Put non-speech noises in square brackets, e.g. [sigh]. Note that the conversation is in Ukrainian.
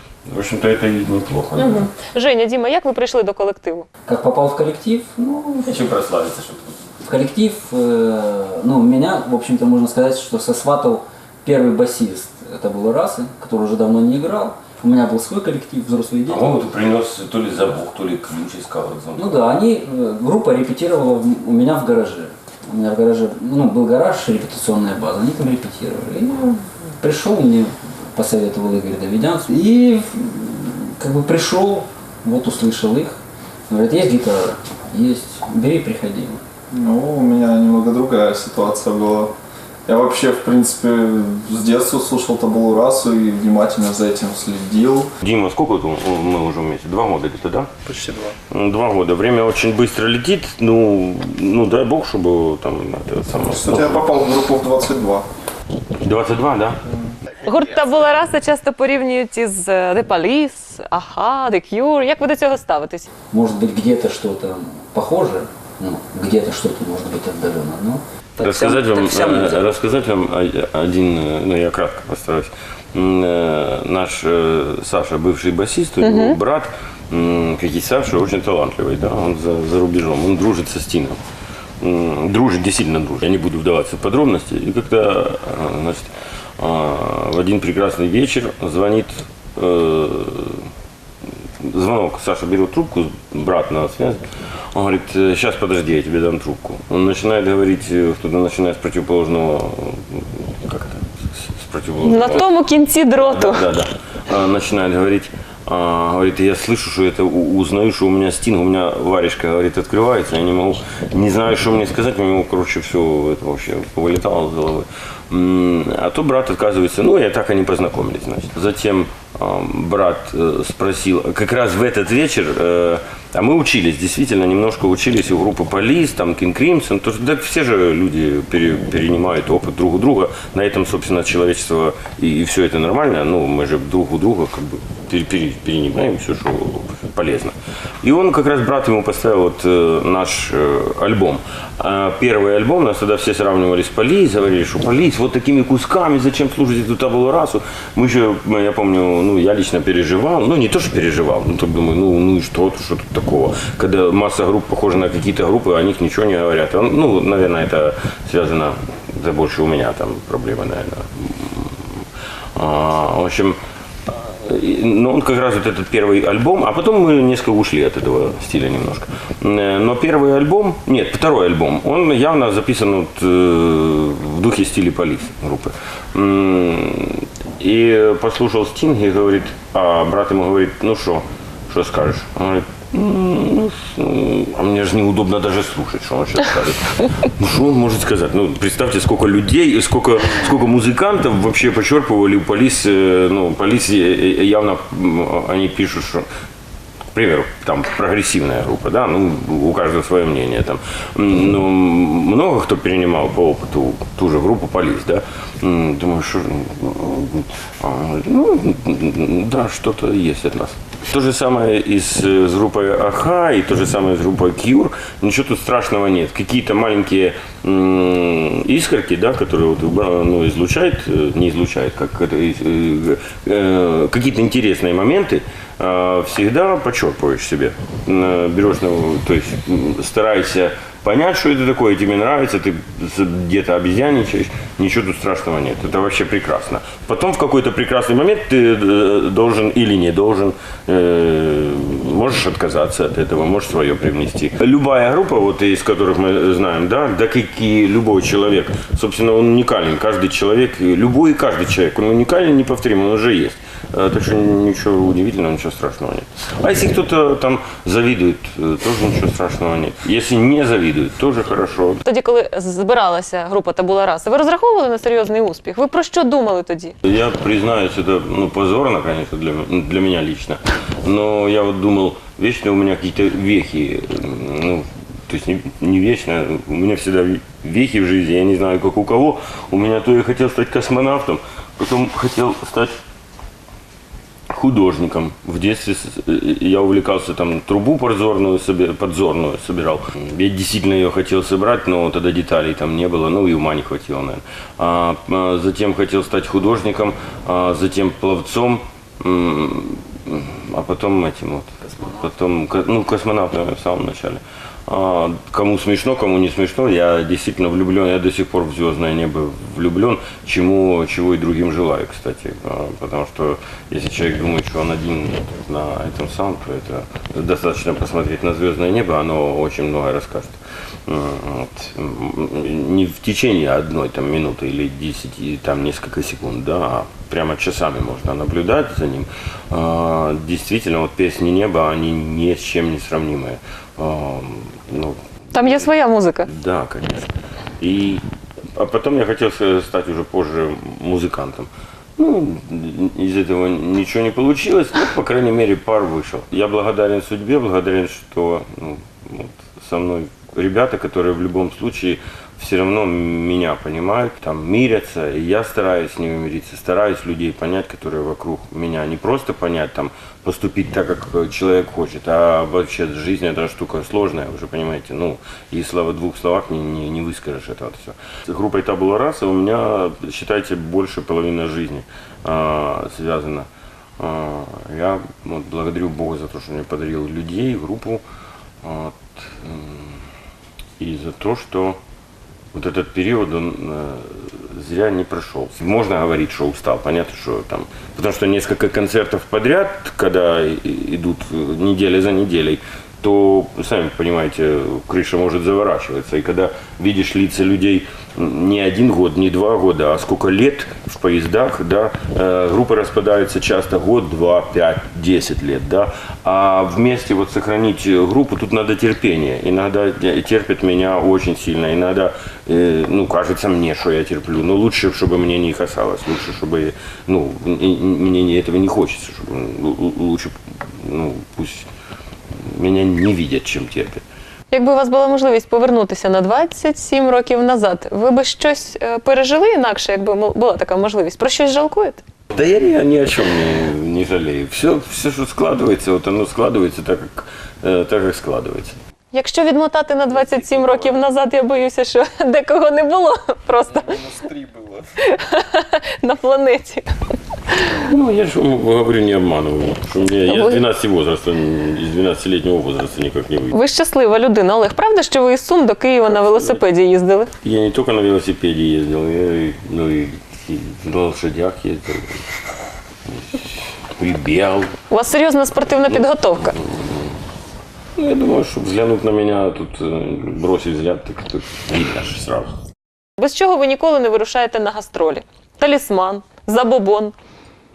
В общем-то, это и неплохо. Угу. Женя, Дима, как вы пришли до колективу? Как попал в коллектив? Ну, Хочу прославиться, чтобы... В коллектив, э, ну, меня, в общем-то, можно сказать, что сосватал первый басист. Это был Расы, который уже давно не играл. У меня был свой коллектив, взрослые дети. По-моему, ты принес то ли забух, то ли ключ вот там. Ну да, они, э, группа репетировала у меня в гараже. У меня в гараже, ну, был гараж, репетиционная база, они там репетировали. И я пришел, мне посоветовал Игорь Давидянцев. И как бы пришел, вот услышал их. Говорят, есть гитара? Есть. Бери, приходи. Ну, у меня немного другая ситуация была. Я вообще, в принципе, с детства слушал табулу расу и внимательно за этим следил. Дима, сколько это ну, мы уже вместе? Два года где-то, да? Почти два. Ну, два года. Время очень быстро летит. Ну, ну дай бог, чтобы там... Это самое... Кстати, я попал в группу в 22. 22, да? Гурт табула раса часто порівнюють із е, The Police, Aha, The Cure. Як ви до цього ставитесь? Может быть, где-то что-то похоже, ну, где-то что-то может быть отдаленно, но Это рассказать, вся, вам, это вся муза. рассказать вам один, э, ну я кратко постараюсь. Э, наш э, Саша, бывший басист, у него угу. брат, какие Саша, очень талантливый, да, он за, за рубежом, он дружит со Стином. Дружит, действительно дружит. Я не буду вдаваться в подробности. И как-то, значит, в один прекрасный вечер звонит звонок, Саша берет трубку, брат на связи, он говорит, сейчас подожди, я тебе дам трубку. Он начинает говорить, э, кто-то начинает с противоположного, э, как это, с- противоположного. На тому кінці дроту. Да, да. А, Начинает говорить, а, говорит, я слышу, что это у- узнаю, что у меня стинг, у меня варежка, говорит, открывается, я не могу, не знаю, что мне сказать, у него, короче, все это вообще повылетало с головы. М, А то брат отказывается, ну, и так они познакомились, значит. Затем брат э, спросил, как раз в этот вечер э, а мы учились, действительно, немножко учились у группы Полис, там, King Crimson, то, да, все же люди пере- перенимают опыт друг у друга, на этом, собственно, человечество и, все это нормально, ну, мы же друг у друга как бы пере- пере- перенимаем все, что полезно. И он как раз, брат ему поставил вот э, наш э, альбом. А первый альбом, нас тогда все сравнивали с Полис, говорили, что Полис вот такими кусками, зачем слушать эту табулу расу. Мы еще, я помню, ну, я лично переживал, ну, не то, что переживал, ну, так думаю, ну, ну и что, что тут такого, когда масса групп похожа на какие-то группы, о них ничего не говорят. Ну, наверное, это связано, это больше у меня там проблемы, наверное. А, в общем, но ну, он как раз вот этот первый альбом, а потом мы несколько ушли от этого стиля немножко. Э, но первый альбом, нет, второй альбом, он явно записан вот, э, в духе стиля полис группы. И послушал Стинг и говорит, а брат ему говорит, ну что, что скажешь? Он говорит, ну, а мне же неудобно даже слушать, что он сейчас скажет. Ну, что он может сказать? Ну, представьте, сколько людей, сколько, сколько музыкантов вообще почерпывали у Полис, э, ну, Полис э, явно, м, они пишут, что к примеру, там прогрессивная группа, да, ну, у каждого свое мнение там. Ну, много кто перенимал по опыту ту же группу Полис, да. Думаю, что, а, ну, да, что-то есть от нас. То же самое и с, с группой АХА, и то же самое с группой Кьюр. Ничего тут страшного нет. Какие-то маленькие искорки, да, которые вот, э, ну, излучают, э, не излучают, как это, э, э, какие-то интересные моменты, э, всегда подчеркиваешь себе. Берешь, ну, то есть старайся понять, что это такое, тебе нравится, ты где-то обезьяничаешь, ничего тут страшного нет. Это вообще прекрасно. Потом в какой-то прекрасный момент ты э, должен или не должен, э, можешь отказаться от этого, можешь свое привнести. Любая группа, вот из которых мы знаем, да, да как и любой человек, собственно, он уникален. Каждый человек, любой и каждый человек, он уникален, неповторим, он уже есть. Э, Так что ничего удивительного, ничего страшного нет. А если кто-то там завидует, тоже ничего страшного нет. Если не завидует, тоже хорошо. Тоді, коли збиралася група Табула Раса, ви розраховували на серйозний успіх? Ви про що думали тоді? Я признаюсь, это ну, позорно, конечно, для, для меня лично. Но я вот думал, вечно у меня какие-то вехи, ну, то есть не, не вечно, у меня всегда ве- вехи в жизни, я не знаю, как у кого. У меня то я хотел стать космонавтом, потом хотел стать художником. В детстве с- э, я увлекался там трубу подзорную, подзорную собирал. Я действительно ее хотел собрать, но тогда деталей там не было, ну и ума не хватило, наверное. А, а, затем хотел стать художником, а, затем пловцом, а потом этим вот. Потом, ну, космонавт, наверное, в самом начале. Кому смешно, кому не смешно, я действительно влюблен, я до сих пор в звездное небо влюблен, чему, чего и другим желаю, кстати. Потому что если человек думает, что он один на этом самом, то это достаточно посмотреть на звездное небо, оно очень многое расскажет. Вот. Не в течение одной там, минуты или десяти, там несколько секунд, да, а прямо часами можно наблюдать за ним. А, Действительно, вот песни неба, они ни с чем не сравнимые. А, Ну, Там є своя музика. да, конечно. И, а потом я хотел стать уже позже музыкантом. Ну, из этого ничего не получилось, но, по крайней мере, пар вышел. Я благодарен судьбе, благодарен, что ну, вот со мной ребята, которые в любом случае все равно меня понимают, там мирятся, и я стараюсь с ними мириться, стараюсь людей понять, которые вокруг меня. Не просто понять, там, поступить так, как э, человек хочет, а вообще жизнь это штука сложная, вы же понимаете, ну, и слова двух словах не, не, не выскажешь это вот все. С группой Табула Раса у меня, считайте, больше половины жизни а, связана. А, я вот, благодарю Бога за то, что мне подарил людей, группу, вот, и за то, что вот этот период, он э, зря не пришел. Можно говорить, что устал, понятно, что там, потому что несколько концертов подряд, когда идут э, неделя за неделей, то, сами понимаете, крыша может заворачиваться. И когда видишь лица людей не один год, не два года, а сколько лет в поездах, да, э, группы распадаются часто год, два, пять, десять лет, да, а вместе вот сохранить группу, тут надо терпение. Иногда те- терпит меня очень сильно, иногда, э, ну, кажется мне, что я терплю, но лучше, чтобы мне не касалось, лучше, чтобы, ну, мне не- этого не хочется, чтобы л- лучше, ну, пусть меня не видят, чим терпят. Якби у вас була можливість повернутися на 27 років назад, ви би щось е, пережили інакше, якби м- була така можливість. Про щось жалкуєте? Да я ни, ні о чем не, не жалею. Все, все, що складывается, вот оно складывается так, як е, так, как складывается. Якщо відмотати на 27 років назад, я боюся, що [laughs] декого не було просто [laughs] на планеті. Ну, я же говорю, не обманываю. Что мне, я з 12 возраста, з 12-летнего возраста никак не выйду. Ви щаслива людина, Олег. Правда, що ви із Сум до Києва на велосипеді їздили? Я не тільки на велосипеді ездил, я и- ну, и, и на лошадях ездил. Прибегал. У вас серйозна спортивна ну, підготовка. Ну, ну, я думаю, щоб взглянуть на мене, тут э, бросить взгляд, так тут видно же сразу. Без чого ви ніколи не вирушаєте на гастролі? Талісман, забобон,